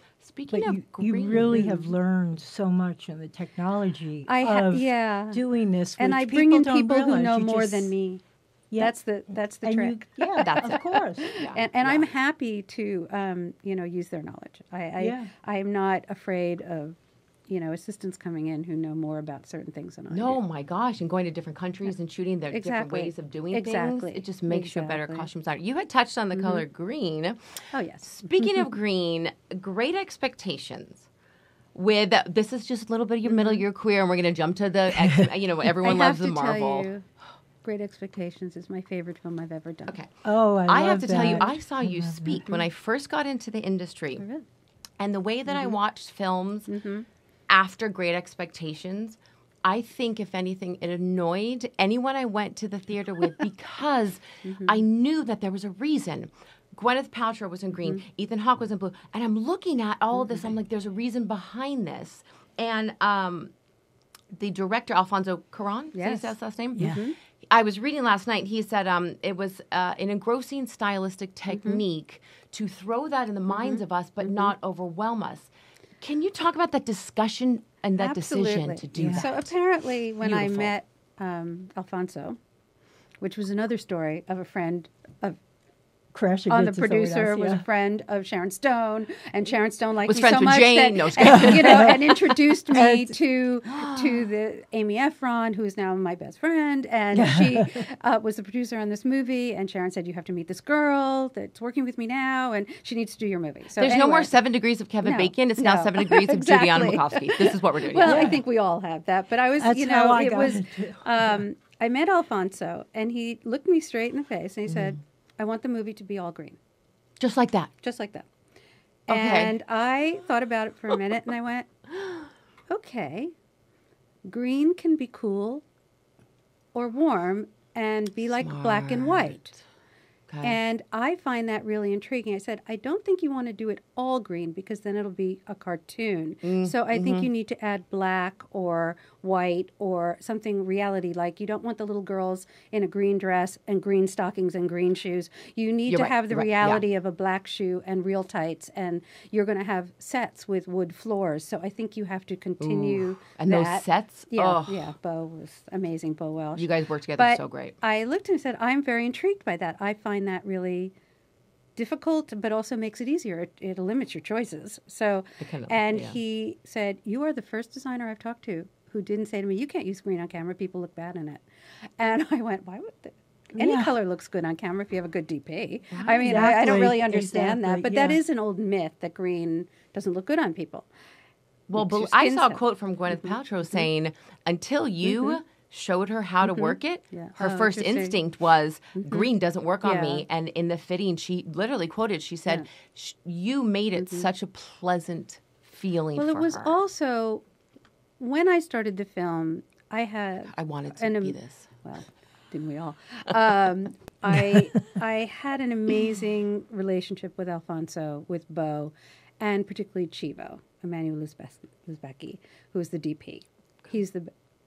Speaking But of you, you green, really have learned so much in the technology I ha- of yeah. doing this, and which I bring in people who know more just- than me. Yeah. That's the that's the and trick. You, yeah, That's of course. Yeah, and, and I'm happy to um, you know use their knowledge. I I, Yeah. I am not afraid of you know assistants coming in who know more about certain things than I No, do. my gosh, and going to different countries and shooting their different ways of doing Exactly. things. It just makes you a better Mm-hmm. costume designer. You had touched on the color green. Oh yes. Speaking of green, great expectations. With this is just a little bit of your middle of your career, and we're going to jump to the X, you know everyone Mm-hmm. I loves have the Marvel. Tell you, Great Expectations is my favorite film I've ever done. Okay, Oh, I, I, have love to tell you. I saw you speak when I first got into the industry, Really? and the way that Mm-hmm. I watched films after Great Expectations. I think, if anything, it annoyed anyone I went to the theater with because Mm-hmm. I knew that there was a reason. Gwyneth Paltrow was in green, Mm-hmm. Ethan Hawke was in blue, and I'm looking at all of this. I'm like, there's a reason behind this. And um, the director Alfonso Cuarón, Yes. his last name. Yeah. Mhm. I was reading last night. He said um, it was uh, an engrossing stylistic Mm-hmm. technique to throw that in the minds of us, but not overwhelm us. Can you talk about that discussion and that decision to do that? So apparently, when I met um, Alfonso, which was another story of a friend of Crashing on the Bits is someone producer else, was a friend of Sharon Stone, and Sharon Stone liked Was me so much Jane? that No, and, you know, and introduced me to to the Amy Ephron, who is now my best friend, and she uh, was the producer on this movie. And Sharon said, "You have to meet this girl that's working with me now, and she needs to do your movie." So There's no more seven degrees of Kevin No, Bacon. It's now seven degrees of Juliana Exactly. Makovsky. This is what we're doing. Well, here. I think we all have that, but I was, That's you how know, I it got was. it. Um, I met Alfonso, and he looked me straight in the face, and he said, Mm-hmm. "I want the movie to be all green." Just like that. just like that. Okay. And I thought about it for a minute and I went, okay, green can be cool or warm and be like black and white. Okay. And I find that really intriguing. I said, I don't think you want to do it all green because then it'll be a cartoon. Mm, so I mm-hmm. think you need to add black or white or something reality like you don't want the little girls in a green dress and green stockings and green shoes. You need You're to right, have the you're right, yeah. reality of a black shoe and real tights and you're going to have sets with wood floors. So I think you have to continue and those sets. Yeah, oh, yeah. Bo was amazing. Bo Welch. You guys work together But so great. I looked and said, I'm very intrigued by that. I find that really difficult, but also makes it easier. It, it limits your choices. So, kind of- and yeah. he said, You are the first designer I've talked to who didn't say to me, You can't use green on camera. People look bad in it. And I went, Why would the, any Yeah. color looks good on camera if you have a good DP. I mean, I, I don't really understand that, but that yeah. is an old myth that green doesn't look good on people. Well, I saw a quote from Gwyneth mm-hmm. Paltrow mm-hmm. saying, "Until you mm-hmm. showed her how to work it, Yeah. her Oh, first instinct was green doesn't work on me." And in the fitting, she literally quoted, "She said, "Sh- you made it such a pleasant feeling." Well, it was her. also when I started the film, I had I wanted to an be this. well, didn't we all? Um, I I had an amazing relationship with Alfonso, with Bo, and particularly Chivo, Emmanuel Luzbe- Luzbecki, who is the DP. He's the